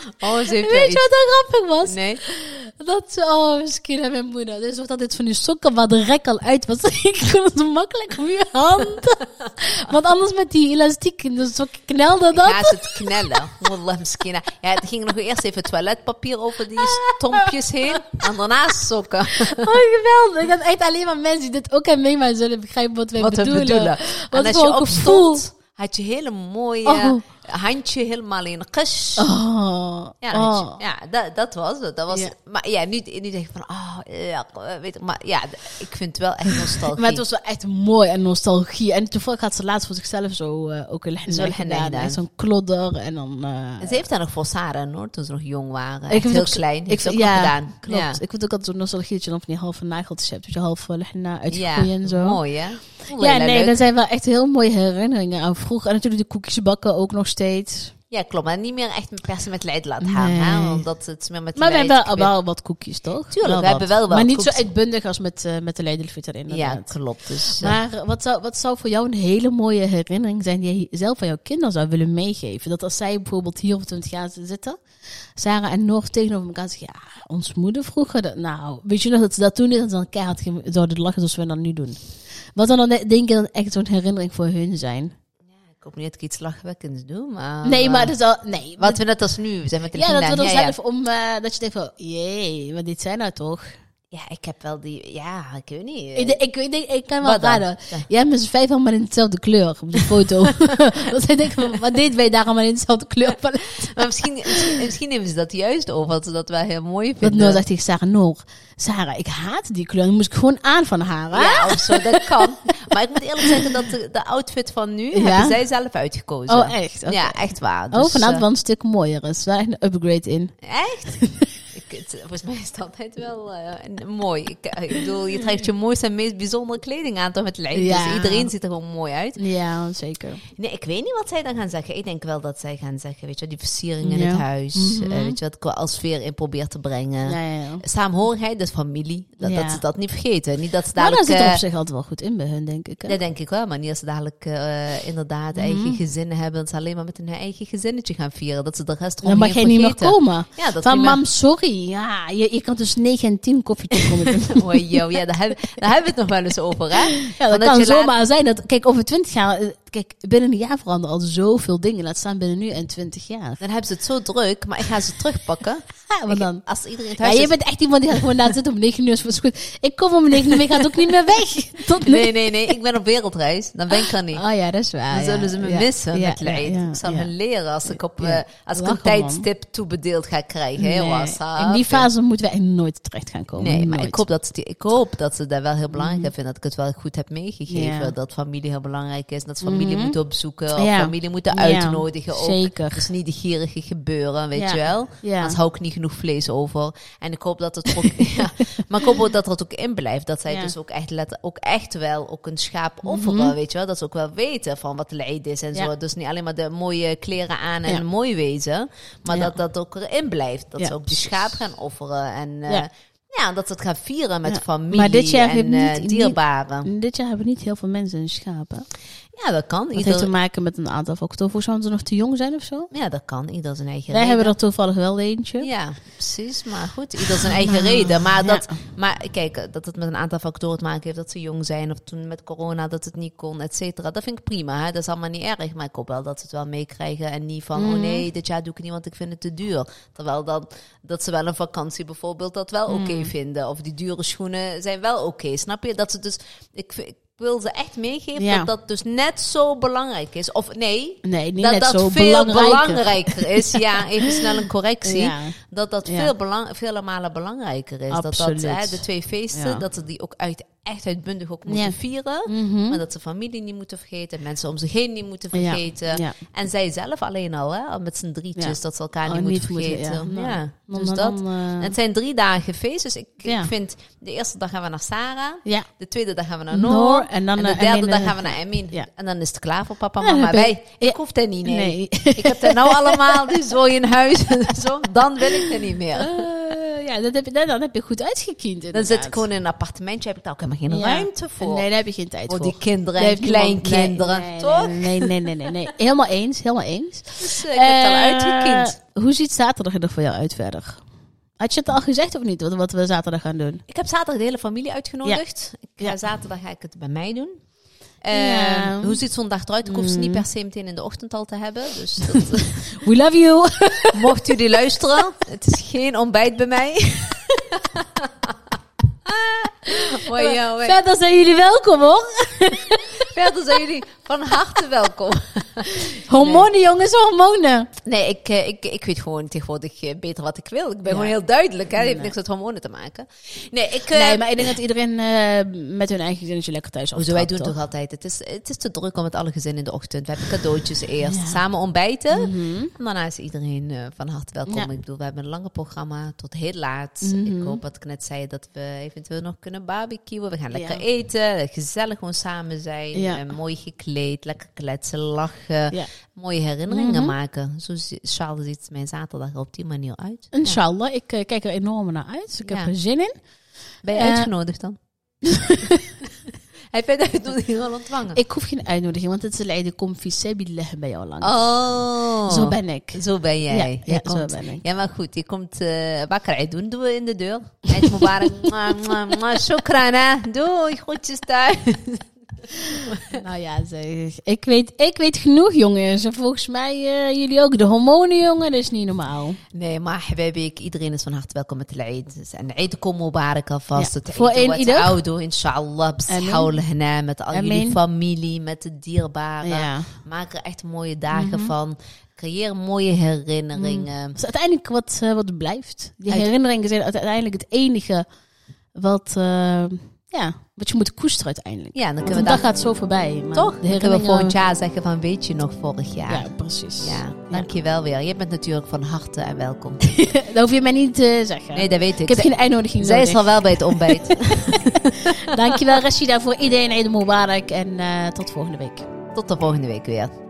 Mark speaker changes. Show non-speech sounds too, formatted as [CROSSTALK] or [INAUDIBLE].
Speaker 1: oh, ze heeft wel
Speaker 2: [LAUGHS] Weet je wat ook grappig was?
Speaker 1: iets. Nee.
Speaker 2: Dat, oh, misschien aan mijn moeder. Dus wordt altijd van die sokken waar de rek al uit was. [LAUGHS] ik kon het makkelijk op je hand. [LAUGHS] Want anders met die elastiek in de sokken knelde dat.
Speaker 1: Gaat het knellen. [LAUGHS] Wallah, miskina. Ja, het ging nog eerst even toiletpapier over die stompjes heen. En daarna sokken.
Speaker 2: [LAUGHS]
Speaker 1: [LAUGHS]
Speaker 2: Oh, geweldig. Dat echt alleen maar mensen die dit ook aan meemaken zullen begrijpen wat wij
Speaker 1: Wat we
Speaker 2: bedoelen.
Speaker 1: bedoelen.
Speaker 2: Wat
Speaker 1: en als
Speaker 2: voor
Speaker 1: je
Speaker 2: gevoel.
Speaker 1: opstond, had je hele mooie
Speaker 2: Oh.
Speaker 1: handje helemaal in kesh.
Speaker 2: Oh,
Speaker 1: Ja, dat
Speaker 2: oh.
Speaker 1: had je- ja dat, dat was het. Dat was,
Speaker 2: Ja.
Speaker 1: Maar ja, nu, nu denk ik van, oh, ja, eh, weet ik, maar ja, d- ik vind het wel
Speaker 2: [LAUGHS]
Speaker 1: echt nostalgie.
Speaker 2: Maar het was wel echt mooi en nostalgie. En toevallig had ze laatst voor zichzelf zo eh, ook een
Speaker 1: Zo'n
Speaker 2: henna
Speaker 1: henna
Speaker 2: gedaan.
Speaker 1: gedaan.
Speaker 2: Echt Zo'n klodder en dan... eh,
Speaker 1: En ze heeft daar nog voor Sarah, hoor, toen ze nog jong waren.
Speaker 2: Ik
Speaker 1: Echt
Speaker 2: vind
Speaker 1: heel
Speaker 2: ook zo-
Speaker 1: klein. Heeft ze
Speaker 2: vind-
Speaker 1: ook nog gedaan.
Speaker 2: Klopt.
Speaker 1: Ja.
Speaker 2: Ik vind het ook altijd zo'n nostalgie dat je dan van die halve nageltjes hebt. Dat je half eh, henna uitgegroeid en zo.
Speaker 1: mooi hè?
Speaker 2: Ja, nee, dat zijn wel echt heel mooie herinneringen aan vroeger. En natuurlijk de koekjes bakken ook nog steeds.
Speaker 1: Ja, klopt. Maar niet meer echt met persen met leid laten gaan. Hè?
Speaker 2: Nee.
Speaker 1: Want dat het meer met
Speaker 2: Maar we
Speaker 1: leid-
Speaker 2: hebben wel, wel wat koekjes, toch?
Speaker 1: Tuurlijk, we
Speaker 2: wat.
Speaker 1: hebben wel wat
Speaker 2: Maar niet
Speaker 1: koekjes.
Speaker 2: zo uitbundig als met, eh, met de Leidelfieter
Speaker 1: Ja,
Speaker 2: inderdaad.
Speaker 1: klopt. Dus, eh,
Speaker 2: Maar eh, wat zou, wat zou voor jou een hele mooie herinnering zijn die je zelf aan jouw kinderen zou willen meegeven? Dat als zij bijvoorbeeld hier op het gaan zitten, Sarah en Noor tegenover elkaar zeggen, ja, ons moeder vroeger, dat, nou, weet je nog dat ze dat toen deden, dat ze dan keihard gem- zouden lachen zoals we dat nu doen. Wat zou dan eh, denk je dan echt zo'n herinnering voor hun zijn?
Speaker 1: ik hoop niet dat ik iets lachwekkends doe, maar...
Speaker 2: nee, maar
Speaker 1: eh,
Speaker 2: dat is al, nee.
Speaker 1: Wat we net als nu zijn met de
Speaker 2: ja, dat we
Speaker 1: Lina.
Speaker 2: dan
Speaker 1: ja, ja.
Speaker 2: zelf om, eh, dat je denkt van, jee, wat dit zijn nou toch?
Speaker 1: Ja, ik heb wel die... Ja, ik weet niet.
Speaker 2: Ik,
Speaker 1: eh,
Speaker 2: denk- ik, ik, denk- ik kan wel
Speaker 1: Wat dan?
Speaker 2: raden. Jij hebt met z'n vijf allemaal in dezelfde kleur op de
Speaker 1: [LAUGHS]
Speaker 2: foto. [LAUGHS] Want zij denken, wat deed wij daar allemaal in dezelfde [LAUGHS] kleurpalet?
Speaker 1: Maar misschien, misschien, misschien nemen ze dat juist over, wat ze dat wel heel mooi
Speaker 2: Dat
Speaker 1: vinden.
Speaker 2: Noor zegt tegen Sarah, Noor, Sarah, ik haat die kleur. Die moest ik gewoon aan van haar. hè?
Speaker 1: Ja, of zo, dat kan. Maar ik moet eerlijk zeggen dat de, de outfit van nu
Speaker 2: Ja?
Speaker 1: hebben zij zelf uitgekozen.
Speaker 2: Oh, echt? Oké.
Speaker 1: Ja, echt waar.
Speaker 2: Oh,
Speaker 1: Dus,
Speaker 2: vanavond
Speaker 1: eh,
Speaker 2: wel een stuk mooier. Er is wel echt een upgrade in. [LAUGHS]
Speaker 1: Echt? ik, het- volgens mij is het altijd wel eh, een- mooi. Ik, eh, ik bedoel, je trekt je mooiste en meest bijzondere kleding aan toch met lijst.
Speaker 2: Ja.
Speaker 1: Dus iedereen ziet er gewoon mooi uit.
Speaker 2: Ja, zeker.
Speaker 1: Nee, ik weet niet wat zij dan gaan zeggen. Ik denk wel dat zij gaan zeggen, weet je wel, die versiering in
Speaker 2: Ja. Mhm.
Speaker 1: het huis. eh, weet je wat ik wel als sfeer in probeer te brengen.
Speaker 2: Ja, ja, ja.
Speaker 1: Saamhorigheid, dus familie. Dat,
Speaker 2: Ja.
Speaker 1: dat ze dat niet vergeten. Niet dat ze
Speaker 2: Maar daar
Speaker 1: dadelijk...
Speaker 2: zit er
Speaker 1: eh,
Speaker 2: op zich altijd wel goed in bij hun, denk ik. hè?
Speaker 1: dat denk ik wel, maar niet als ze dadelijk eh, inderdaad
Speaker 2: Mhm.
Speaker 1: eigen gezinnen hebben. Dat ze alleen maar met hun eigen gezinnetje gaan vieren. Dat ze de rest
Speaker 2: Dan
Speaker 1: eromheen
Speaker 2: mag jij niet meer
Speaker 1: vergeten.
Speaker 2: komen.
Speaker 1: Ja, dat is
Speaker 2: van,
Speaker 1: niet meer-
Speaker 2: mam, sorry. Ja, je, je kan dus 9 en 10 koffietjes
Speaker 1: [LAUGHS]
Speaker 2: komen doen.
Speaker 1: Oei, yo, ja, daar, hebben daar hebben we het nog wel eens over, hè?
Speaker 2: Ja,
Speaker 1: Van
Speaker 2: dat, kan
Speaker 1: je laat-
Speaker 2: zomaar zijn. Dat, kijk, over twintig jaar... eh, Kijk, binnen een jaar veranderen al zoveel dingen. Laat staan binnen nu en twintig jaar.
Speaker 1: Dan hebben ze het zo druk, maar ik ga ze terugpakken.
Speaker 2: Ja, wat dan?
Speaker 1: Als iedereen het
Speaker 2: Ja,
Speaker 1: huis
Speaker 2: je
Speaker 1: is-
Speaker 2: bent echt iemand die gaat gewoon laat zitten om negen uur. is voor goed. Ik kom om negen uur, maar ik ga ook niet meer
Speaker 1: [LAUGHS]
Speaker 2: weg. Tot nu.
Speaker 1: Nee, nee, nee, ik ben op wereldreis. Dan ben ik er niet.
Speaker 2: Oh ja, dat is waar.
Speaker 1: Dan
Speaker 2: ja.
Speaker 1: zullen ze me
Speaker 2: Ja,
Speaker 1: missen
Speaker 2: ja,
Speaker 1: met
Speaker 2: ja,
Speaker 1: leid.
Speaker 2: ja,
Speaker 1: ik zal
Speaker 2: ja.
Speaker 1: me leren als ik, op,
Speaker 2: Ja.
Speaker 1: eh, als ik een
Speaker 2: Lachen, man.
Speaker 1: tijdstip toebedeeld ga krijgen. hè,
Speaker 2: Nee,
Speaker 1: WhatsApp.
Speaker 2: In die fase moeten we echt nooit terecht gaan komen.
Speaker 1: Nee, maar
Speaker 2: Nooit. Mhm.
Speaker 1: ik hoop, dat ze, die- ik hoop dat ze daar wel heel belangrijk aan vinden. Dat ik het wel goed heb meegegeven.
Speaker 2: Ja. Mhm.
Speaker 1: Dat familie heel belangrijk is. en Dat ze familie moeten opzoeken. Of
Speaker 2: Ja.
Speaker 1: familie moeten
Speaker 2: Ja,
Speaker 1: uitnodigen. ook.
Speaker 2: zeker.
Speaker 1: Dus niet de gierige gebeuren, weet
Speaker 2: Ja.
Speaker 1: je wel.
Speaker 2: Ja.
Speaker 1: Anders hou ik niet genoeg vlees over. En ik hoop dat het er ook... [LAUGHS] ja, maar ik hoop ook dat het ook in blijft. Dat zij
Speaker 2: Ja. Mhm.
Speaker 1: dus ook echt, letter, ook echt wel ook een schaap offeren, weet je wel. Dat ze ook wel weten van wat leid is en
Speaker 2: Ja.
Speaker 1: zo. Dus niet alleen maar de mooie kleren aan en
Speaker 2: Ja.
Speaker 1: mooi wezen. Maar
Speaker 2: Ja.
Speaker 1: dat dat ook erin blijft. Dat
Speaker 2: Ja,
Speaker 1: ze ook die schaap gaan offeren. En eh,
Speaker 2: Ja.
Speaker 1: ja, dat ze het gaan vieren met
Speaker 2: Ja.
Speaker 1: familie
Speaker 2: Maar dit jaar
Speaker 1: en
Speaker 2: heeft
Speaker 1: eh,
Speaker 2: niet-
Speaker 1: dierbaren.
Speaker 2: Dit jaar hebben niet heel veel mensen een schapen. Dat
Speaker 1: Ja, dat kan.
Speaker 2: heeft te
Speaker 1: Ieder,
Speaker 2: maken met een aantal factoren. Volgens mij omdat ze nog te jong zijn of zo.
Speaker 1: ja, dat kan. Ieder zijn eigen
Speaker 2: Wij
Speaker 1: reden.
Speaker 2: hebben er toevallig wel eentje.
Speaker 1: Ja, precies. Maar goed, ieder zijn eigen reden. Maar,
Speaker 2: Nou, ja.
Speaker 1: dat, maar kijk, dat het met een aantal factoren te maken heeft. Dat ze jong zijn of toen met corona dat het niet kon, et cetera. Dat vind ik prima. Hè? Dat is allemaal niet erg. Maar ik hoop wel dat ze het wel meekrijgen. En niet van, oh
Speaker 2: Mhm.
Speaker 1: nee, dit jaar doe ik niet, want ik vind het te duur. Terwijl dan, dat ze wel een vakantie bijvoorbeeld dat wel oké
Speaker 2: Mhm.
Speaker 1: vinden. Of die dure schoenen zijn wel oké. Snap je? Dat ze dus... Ik, vind- ik wil ze echt meegeven
Speaker 2: Ja.
Speaker 1: dat dat dus net zo belangrijk is. Of nee,
Speaker 2: Nee, niet
Speaker 1: dat
Speaker 2: net
Speaker 1: dat
Speaker 2: zo
Speaker 1: veel
Speaker 2: belangrijker.
Speaker 1: is.
Speaker 2: [LAUGHS]
Speaker 1: Ja, even snel een correctie.
Speaker 2: Ja.
Speaker 1: Dat dat
Speaker 2: Ja.
Speaker 1: veel, belang, vele malen belangrijker is. Dat
Speaker 2: Absoluut.
Speaker 1: dat hè, de twee feesten,
Speaker 2: Ja.
Speaker 1: dat ze die ook uit, echt uitbundig ook moeten
Speaker 2: Ja. Mhm.
Speaker 1: vieren. Maar dat ze familie niet moeten vergeten, mensen om zich heen niet moeten
Speaker 2: Ja.
Speaker 1: vergeten.
Speaker 2: Ja.
Speaker 1: En zij zelf alleen al, hè, met z'n drietjes,
Speaker 2: Ja.
Speaker 1: dat ze elkaar
Speaker 2: Oh,
Speaker 1: niet,
Speaker 2: niet
Speaker 1: moeten
Speaker 2: moeten,
Speaker 1: vergeten.
Speaker 2: ja.
Speaker 1: ja.
Speaker 2: Nou, dan-
Speaker 1: Dus dat.
Speaker 2: dan, eh,
Speaker 1: Het zijn drie dagen feest. Dus ik,
Speaker 2: Ja.
Speaker 1: ik vind, de eerste dag gaan we naar Sarah.
Speaker 2: Ja.
Speaker 1: De tweede dag gaan we naar
Speaker 2: Noor,
Speaker 1: Noor.
Speaker 2: en dan,
Speaker 1: de
Speaker 2: eh,
Speaker 1: derde
Speaker 2: Emin,
Speaker 1: dag
Speaker 2: eh,
Speaker 1: gaan we naar Emin.
Speaker 2: ja.
Speaker 1: En dan is het klaar voor papa en
Speaker 2: Ja, dan
Speaker 1: mama.
Speaker 2: heb je-
Speaker 1: Wij, ik hoef dat niet, nee.
Speaker 2: Nee.
Speaker 1: [LAUGHS] Ik heb dat nou allemaal, die zooi in huis en [LAUGHS] zo. Dan wil ik dat niet meer.
Speaker 2: Eh, ja, dat heb je, dan, dan heb je goed uitgekiend.
Speaker 1: Dan
Speaker 2: inderdaad.
Speaker 1: zit ik gewoon in een appartementje, heb ik daar ook helemaal geen
Speaker 2: Ja.
Speaker 1: ruimte voor.
Speaker 2: Nee, daar heb je geen tijd
Speaker 1: voor
Speaker 2: voor.
Speaker 1: die kinderen
Speaker 2: Daar
Speaker 1: en
Speaker 2: heeft niemand-
Speaker 1: kleinkinderen,
Speaker 2: nee, nee,
Speaker 1: toch?
Speaker 2: Nee, nee, nee, nee, nee. Helemaal eens, helemaal eens.
Speaker 1: Dus, eh, ik heb het al
Speaker 2: Eh,
Speaker 1: uitgekiend.
Speaker 2: Hoe ziet zaterdag er voor jou uit verder? Had je het al gezegd of niet, wat, wat we zaterdag gaan doen?
Speaker 1: Ik heb zaterdag de hele familie uitgenodigd. Ik ga
Speaker 2: Ja.
Speaker 1: Zaterdag ga ik het bij mij doen. Eh,
Speaker 2: Ja. Hmm.
Speaker 1: Hoe ziet zo'n dag eruit? Ik hoef ze niet per se meteen in de ochtend al te hebben.
Speaker 2: [LAUGHS]
Speaker 1: Dus dat,
Speaker 2: We love you!
Speaker 1: mocht jullie luisteren, het is geen ontbijt bij mij. Hoi, ja, hoi.
Speaker 2: [LAUGHS] Verder zijn jullie welkom hoor!
Speaker 1: Verder zijn jullie van harte welkom.
Speaker 2: Hormonen jongens, hormonen!
Speaker 1: Nee, ik, eh, ik, ik weet gewoon tegenwoordig eh, beter wat ik wil. Ik ben gewoon heel duidelijk. Hè? Het heeft niks met hormonen te maken. Nee, ik... eh,
Speaker 2: Nee, maar ik denk dat iedereen eh, met hun eigen gezinnetje lekker thuis
Speaker 1: Hoezo, wij doen
Speaker 2: aftrapt,
Speaker 1: toch altijd. Het is, het is te druk om met alle gezinnen in de ochtend. We hebben cadeautjes eerst. Samen ontbijten. En daarna is iedereen eh, van harte welkom.
Speaker 2: Mhm. Ja. Mhm.
Speaker 1: Ik bedoel, we hebben een lange programma tot heel laat. Ik hoop wat ik net zei, dat we eventueel nog kunnen barbecuen. We gaan lekker
Speaker 2: Ja.
Speaker 1: eten. Gezellig gewoon samen zijn.
Speaker 2: Ja. Ja.
Speaker 1: eh, mooi gekleed, lekker kletsen, lachen,
Speaker 2: Ja.
Speaker 1: mooie herinneringen
Speaker 2: Mhm.
Speaker 1: maken. Zo zi- zwaalde ziet mijn zaterdag er op die manier uit. Ja.
Speaker 2: Inshallah, ik eh, kijk er enorm naar uit. Ik
Speaker 1: Ja.
Speaker 2: heb er zin in.
Speaker 1: Ben je
Speaker 2: Eh,
Speaker 1: uitgenodigd
Speaker 2: [LAUGHS]
Speaker 1: dan? [LAUGHS] Heb je de uitnodiging al ontvangen?
Speaker 2: Ik hoef geen uitnodiging, want het is leider kom visebillah bij jou lang.
Speaker 1: oh,
Speaker 2: Zo ben ik.
Speaker 1: zo ben jij.
Speaker 2: Ja,
Speaker 1: Jij
Speaker 2: ja, zo
Speaker 1: komt-
Speaker 2: ben
Speaker 1: [LAUGHS]
Speaker 2: ik.
Speaker 1: Ja, maar goed, je komt eh wakker uit doen, doen we in de deur. Eid [LAUGHS] Mubarak, Mwah, mwah, mwah. shukran hè. Doei, groetjes thuis.
Speaker 2: Nou ja, zeg. Ik weet, ik weet genoeg, jongens. En volgens mij eh, jullie ook. De hormonen, jongen, dat is niet normaal.
Speaker 1: Nee, maar habibik, iedereen is van harte welkom met de Eid. Dus En Eid kom Mubarak alvast.
Speaker 2: Ja,
Speaker 1: Het
Speaker 2: voor
Speaker 1: Eid
Speaker 2: een
Speaker 1: wat
Speaker 2: ieder.
Speaker 1: ouder, inshallah. Beschouw hna met al jullie
Speaker 2: Amen.
Speaker 1: familie, met de dierbaren. Maak er echt mooie dagen van. Creëer mooie herinneringen.
Speaker 2: Dat is uiteindelijk wat, eh, wat blijft. Die
Speaker 1: Uit-
Speaker 2: herinneringen zijn uite- uiteindelijk het enige wat, eh, ja, wat je moet koesteren uiteindelijk.
Speaker 1: Ja, dan
Speaker 2: Want
Speaker 1: kunnen
Speaker 2: een
Speaker 1: we
Speaker 2: dag
Speaker 1: daar
Speaker 2: gaat zo voorbij. Maar
Speaker 1: toch
Speaker 2: De
Speaker 1: dan kunnen we volgend
Speaker 2: herinneringen...
Speaker 1: jaar zeggen van weet je nog vorig jaar. Ja,
Speaker 2: Ja, precies.
Speaker 1: dankjewel weer. Je bent natuurlijk van harte en welkom.
Speaker 2: [LAUGHS] Dat hoef je mij niet te zeggen.
Speaker 1: Nee, dat weet
Speaker 2: ik
Speaker 1: ik.
Speaker 2: heb
Speaker 1: Zij,
Speaker 2: geen uitnodiging
Speaker 1: zij is
Speaker 2: nodig.
Speaker 1: al wel bij het
Speaker 2: [LAUGHS]
Speaker 1: ontbijt.
Speaker 2: Dankjewel Rashida voor iedereen. Eid Mubarak. En eh, tot volgende week.
Speaker 1: Tot de volgende week weer.